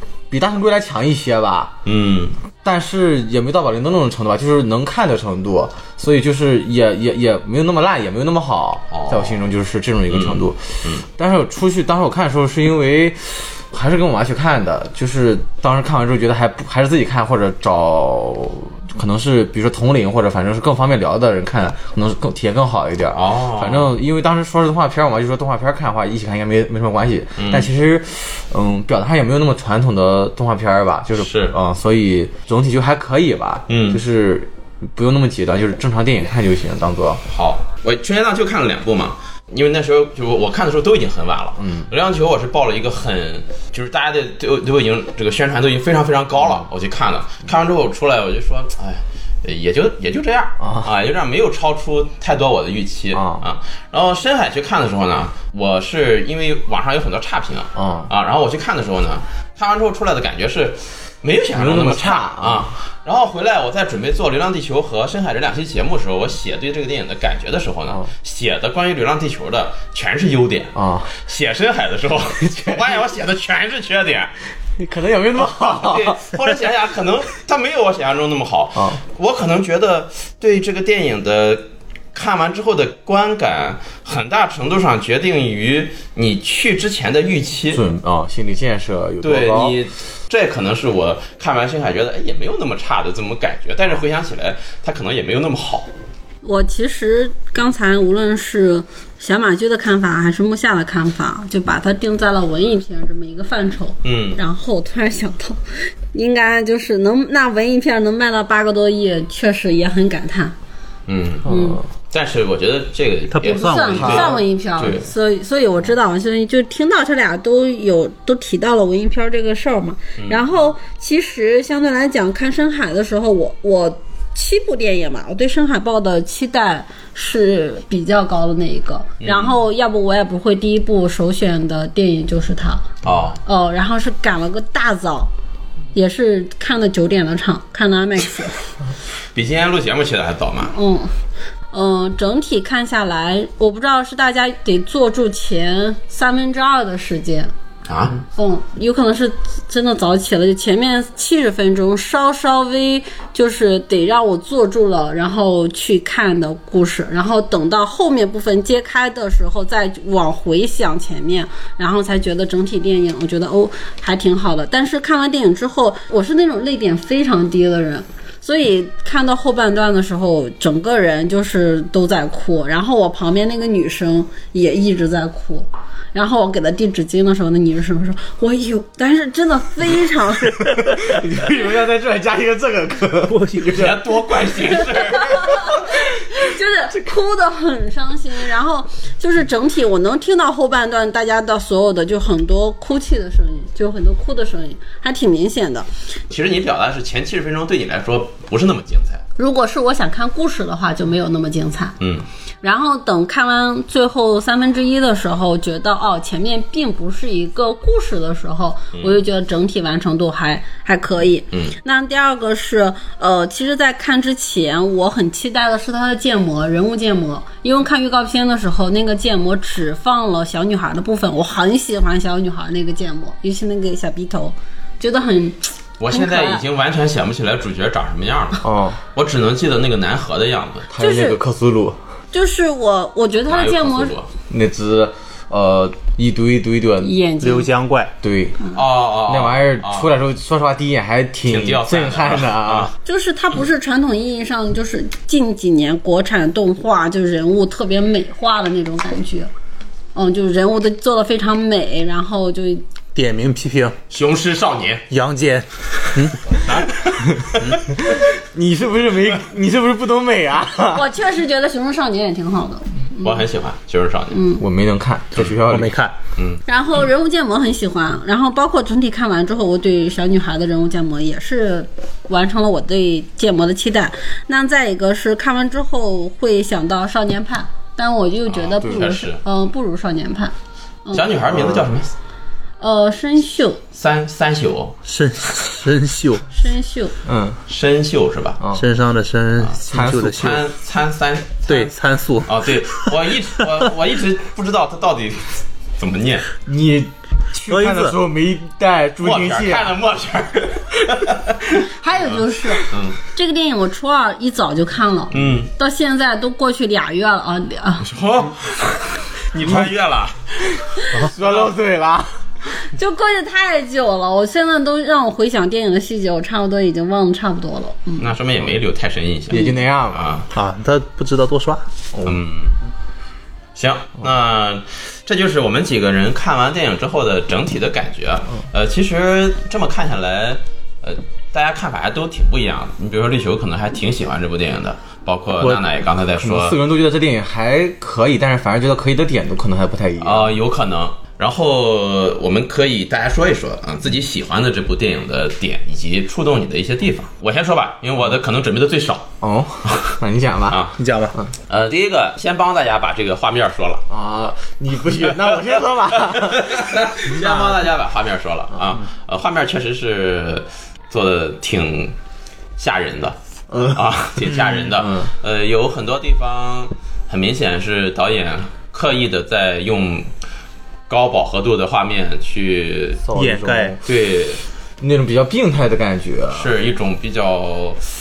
比《大圣归来》强一些吧，嗯，但是也没到宝莲灯那种程度吧，就是能看的程度，所以就是也也也没有那么烂，也没有那么好哦，嗯在我心中就是这种一个程度。但是我出去当时我看的时候是因为。还是跟我妈去看的，就是当时看完之后觉得还不还是自己看，或者找可能是比如说同龄或者反正是更方便聊的人看，可能是更体验更好一点。哦反正因为当时说是动画片儿嘛，就说动画片儿看的话，一起看应该没没什么关系。但其实，嗯，表达上也没有那么传统的动画片儿吧，就是是嗯，所以总体就还可以吧。嗯就是不用那么极端，就是正常电影看就行，当做好，我《春节档》就看了两部嘛，因为那时候就我看的时候都已经很晚了。嗯，《流浪球》我是抱了一个很，就是大家的都都已经这个宣传都已经非常非常高嗯了，我去看了。看完之后我出来我就说，哎。也就也就这样啊啊，有点没有超出太多我的预期啊啊。然后深海去看的时候呢，我是因为网上有很多差评啊啊，然后我去看的时候呢，看完之后出来的感觉是没有想象中那么差啊。然后回来我在准备做《流浪地球》和《深海》这两期节目的时候，我写对这个电影的感觉的时候呢，哦写的关于《流浪地球》的全是优点，啊，写《深海》的时 候，我发现我写的全是缺点。可能也没那么好。对，后来想想，可能它没有我想象中那么好。啊我可能觉得对这个电影的看完之后的观感，很大程度上决定于你去之前的预期。 准啊，心理建设有多对高？你，这可能是我看完《深海》觉得哎也没有那么差的这么感觉，但是回想起来，它可能也没有那么好。我其实刚才无论是小马驹的看法，还是木下的看法，就把它定在了文艺片这么一个范畴。嗯，然后我突然想到，应该就是能那文艺片能卖到八个多亿，确实也很感叹。嗯，嗯， 但是我觉得这个它不也不算算文艺不片算文艺片儿对，所以所以我知道，所以就听到这俩都有都提到了文艺片儿这个事儿嘛。然后其实相对来讲，看《深海》的时候，我我七部电影嘛，我对《深海》抱的期待是比较高的那一个。然后要不我也不会第一部首选的电影就是它哦，哦，然后是赶了个大早。也是看了九点的场，看了 IMAX，比今天录节目起的还早嘛。嗯，嗯，整体看下来，我不知道是大家得坐住前三分之二的时间，啊，嗯，有可能是真的早起了，就前面七十分钟稍稍微就是得让我坐住了，然后去看的故事，然后等到后面部分揭开的时候再往回想前面，然后才觉得整体电影我觉得哦还挺好的。但是看完电影之后，我是那种泪点非常低的人。所以看到后半段的时候，整个人就是都在哭，然后我旁边那个女生也一直在哭，然后我给她递纸巾的时候，那女生说：“我有，但是真的非常……” 你为什么要在这儿加一个这个 梗？别多管闲事儿。 就是哭得很伤心，然后就是整体我能听到后半段大家的所有的就很多哭泣的声音，就很多哭的声音，还挺明显的。其实你表达的是前七十分钟对你来说不是那么精彩。如果是我想看故事的话，就没有那么精彩。嗯，然后等看完最后三分之一的时候，觉得哦前面并不是一个故事的时候，嗯我就觉得整体完成度还还可以。嗯，那第二个是呃，其实，在看之前，我很期待的是他的建模，人物建模，因为看预告片的时候，那个建模只放了小女孩的部分，我很喜欢小女孩那个建模，尤其那个小鼻头，觉得很。我现在已经完全想不起来主角长什么样了，哦，我只能记得那个南河的样子。还有那就个是克苏鲁。就是我，我觉得他哪的有建模克苏鲁那只呃一堆一堆的，眼睛刘江怪，对，嗯哦哦，那玩意儿出来来的时候，说实话，第一眼还挺挺掉散的震撼的啊。就是它不是传统意义上就是近几年国产动画就人物特别美化的那种感觉，嗯，就是人物都做的非常美，然后就点名批评雄狮少年，杨嗯戬， 你是不是没？你是不是不懂美啊？我确实觉得《熊出少年》也挺好的。我很喜欢雄狮少年。嗯，我没能看，在学校我里没。看，然后人物建模很喜欢，然后包括整体看完之后，我对小女孩的人物建模也是完成了我对建模的期待。那再一个是看完之后会想到少年派，但我就觉得不如确是实嗯、不如少年派。嗯小女孩名字叫什么？呃，深秀，三三秀，深深秀，深秀，嗯，深秀是吧？啊身上的身，新秀的秀，参参三对，参宿，啊哦，对我一直我我一直不知道它到底怎么念，你去说一看的次时候没带助默听片儿器啊，看了默片儿，还有就是，这个电影我初二一早就看了， 嗯，到现在都过去俩月了啊啊，哦，你穿越了，说漏嘴了。 就过去太久了。我现在都让我回想电影的细节，我差不多已经忘得差不多了。嗯，那说明也没留太深印象也就那样吧。啊。啊，他不知道多刷，行，那这就是我们几个人看完电影之后的整体的感觉。嗯呃，其实这么看下来，呃，大家看法还都挺不一样的。你比如说绿球可能还挺喜欢这部电影的，包括我娜娜也刚才在可能说四，个人都觉得这电影还可以，但是反而觉得可以的点都可能还不太一样。啊、有可能。然后我们可以大家说一说啊，自己喜欢的这部电影的点以及触动你的一些地方。我先说吧，因为我的可能准备的最少哦， 那你讲吧。啊。你讲嗯吧，呃，第一个先帮大家把这个画面说了。啊，你不许，那我先说 吧。先帮大家把画面说了啊，呃，画面确实是做的挺吓人的，啊，挺吓人的，呃，有很多地方很明显是导演刻意的在用高饱和度的画面去，造一掩种盖对，那种比较病态的感觉，是一种比较